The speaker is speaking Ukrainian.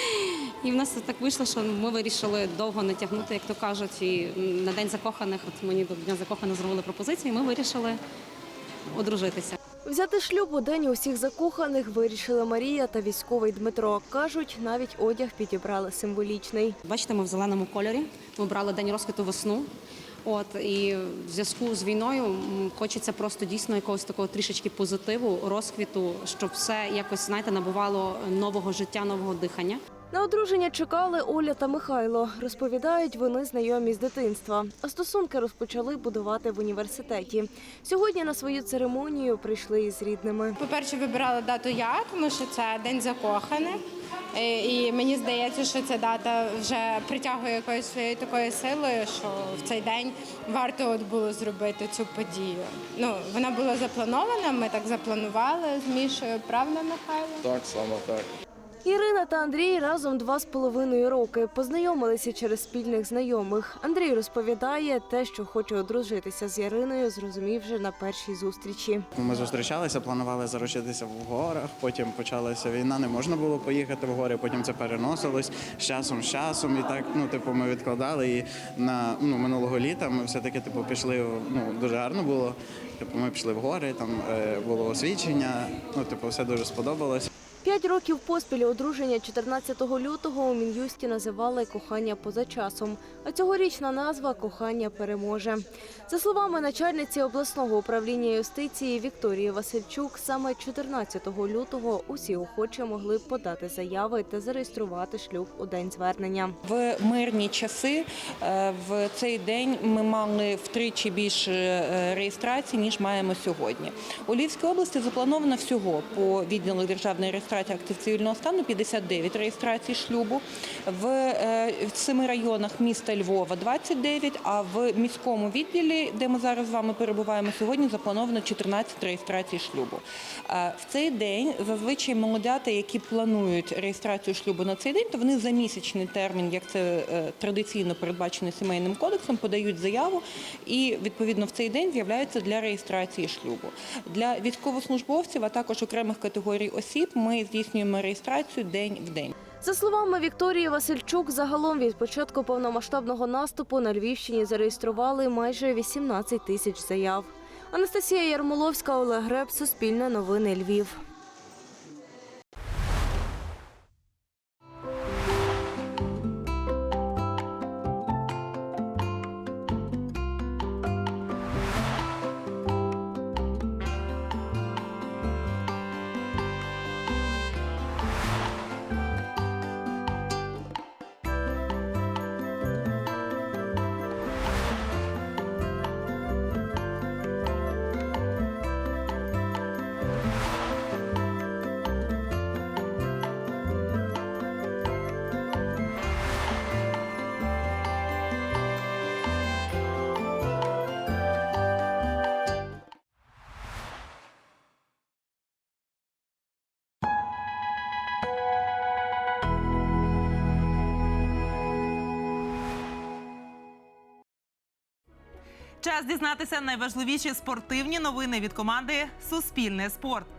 І в нас так вийшло, що ми вирішили довго не тягнути, як то кажуть. І на день закоханих, от мені до дня закоханих зробили пропозицію, і ми вирішили одружитися. Взяти шлюб у день усіх закоханих вирішили Марія та військовий Дмитро. Кажуть, навіть одяг підібрали символічний. Бачите, ми в зеленому кольорі. Ми брали день розквіту весну. От і в зв'язку з війною хочеться просто дійсно якогось такого трішечки позитиву, розквіту, щоб все якось знаєте набувало нового життя, нового дихання. На одруження чекали Оля та Михайло. Розповідають, вони знайомі з дитинства. А стосунки розпочали будувати в університеті. Сьогодні на свою церемонію прийшли із рідними. По-перше, вибирала дату я, тому що це день закоханих. Е, І мені здається, що ця дата вже притягує якоюсь своєю такою силою, що в цей день варто от було зробити цю подію. Ну, вона була запланована, ми так запланували з Мішою, правда, Михайло? Так, саме так. Ірина та Андрій разом два з половиною роки познайомилися через спільних знайомих. Андрій розповідає, те, що хоче одружитися з Яриною, зрозумів вже на першій зустрічі. Ми зустрічалися, планували заручитися в горах. Потім почалася війна, не можна було поїхати в гори. Потім це переносилось з часом, з часом. І так, ну типу, ми відкладали. І на ну минулого літа ми все таки типу пішли. Ну дуже гарно було. Типу, ми пішли в гори, там е, було освічення. Ну, типу, все дуже сподобалось. П'ять років поспіль одруження 14 лютого у Мін'юсті називали кохання поза часом. А цьогорічна назва кохання переможе. За словами начальниці обласного управління юстиції Вікторії Васильчук, саме 14 лютого усі охочі могли подати заяви та зареєструвати шлюб у день звернення. В мирні часи е, в цей день ми мали втричі більше е, реєстрацій, ніж маємо сьогодні. У Львівській області заплановано всього по відділу державної реєстрації актів цивільного стану 59 реєстрацій шлюбу. В е, семи районах міста Львова 29, а в міському відділі, де ми зараз з вами перебуваємо, сьогодні заплановано 14 реєстрацій шлюбу. Е, В цей день зазвичай молодята, які планують реєстрацію шлюбу на цей день, то вони за місячний термін, як це е, традиційно передбачено сімейним кодексом, подають заяву і відповідно в цей день з'являються для реєстрації шлюбу. Для військовослужбовців, а також окремих категорій осіб, здійснюємо реєстрацію день в день. За словами Вікторії Васильчук, загалом від початку повномасштабного наступу на Львівщині зареєстрували майже 18 тисяч заяв. Анастасія Ярмоловська, Олег Греб, Суспільне новини Львів. Час дізнатися найважливіші спортивні новини від команди Суспільне спорт.